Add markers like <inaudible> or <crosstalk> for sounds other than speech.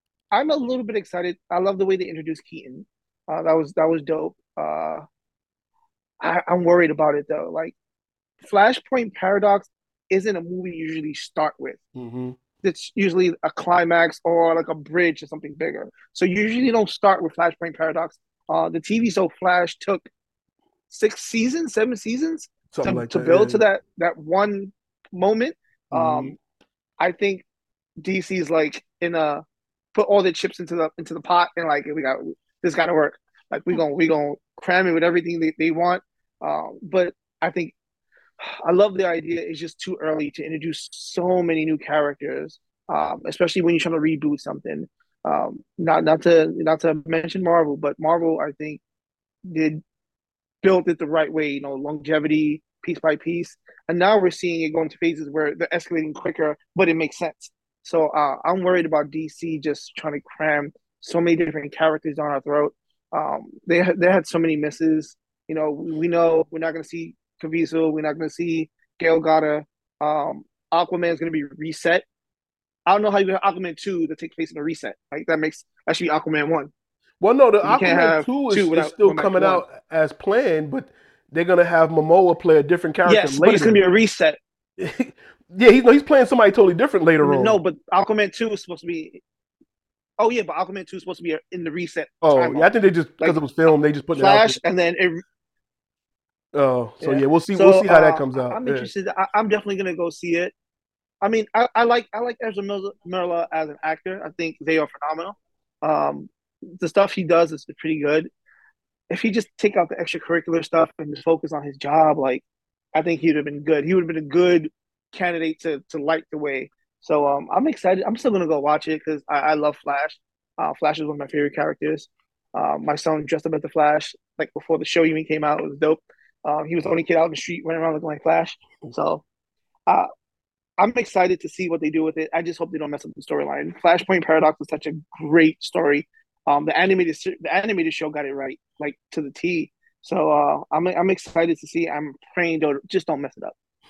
I'm a little bit excited. I love the way they introduced Keaton. Uh, that was that was dope. Uh, I, I'm worried about it though. Like Flashpoint Paradox isn't a movie you usually start with Mm-hmm. It's usually a climax or like a bridge or something bigger. So you usually don't start with Flashpoint Paradox. Uh, the TV show Flash took six seasons, seven seasons to, like to that. build yeah. to that that one moment. Mhm. Um, I think DC's like in a put all their chips into the into the pot and like we got this got to work. Like we gonna we gonna cram it with everything they, they want. Um, but I think I love the idea. It's just too early to introduce so many new characters, um, especially when you're trying to reboot something. Um, not not to not to mention Marvel, but Marvel I think did built it the right way. You know, longevity, piece by piece, and now we're seeing it go into phases where they're escalating quicker, but it makes sense. So uh, I'm worried about DC just trying to cram so many different characters down our throat. Um, they they had so many misses. You know, we know we're not going to see Cavill. We're not going to see Gal Gadot. Um, Aquaman's going to be reset. I don't know how you have Aquaman two that takes place in a reset. Like that makes that should be Aquaman one. Well, no, the You Aquaman two is, two is still going back to coming one. out as planned, but they're gonna have Momoa play a different character Yes, later. but it's going to be a reset. <laughs> yeah, he's no, he's playing somebody totally different later on. No, but Aquaman two is supposed to be. Oh yeah, but Aquaman two is supposed to be in the reset. oh, yeah, I think they just because Like, it was filmed, they just put Flash, it out. and then it. Oh, so Yeah. yeah, we'll see. So, we'll see how that uh, comes out. I'm yeah. interested. I, I'm definitely gonna go see it. I mean, I, I like I like Ezra Miller, Miller as an actor. I think they are phenomenal. Um, the stuff he does is pretty good. If he just take out the extracurricular stuff and just focus on his job, like I think he would have been good. He would have been a good candidate to to light the way. So um, I'm excited. I'm still gonna go watch it because I, I love Flash. Uh, Flash is one of my favorite characters. Uh, my son dressed up as the Flash like before the show even came out. It was dope. Um, he was the only kid out in the street running around looking like Flash. So uh, I'm excited to see what they do with it. I just hope they don't mess up the storyline. Flashpoint Paradox is such a great story. Um, the animated the animated show got it right, like to the T. So uh, I'm I'm excited to see. I'm praying though, just don't mess it up.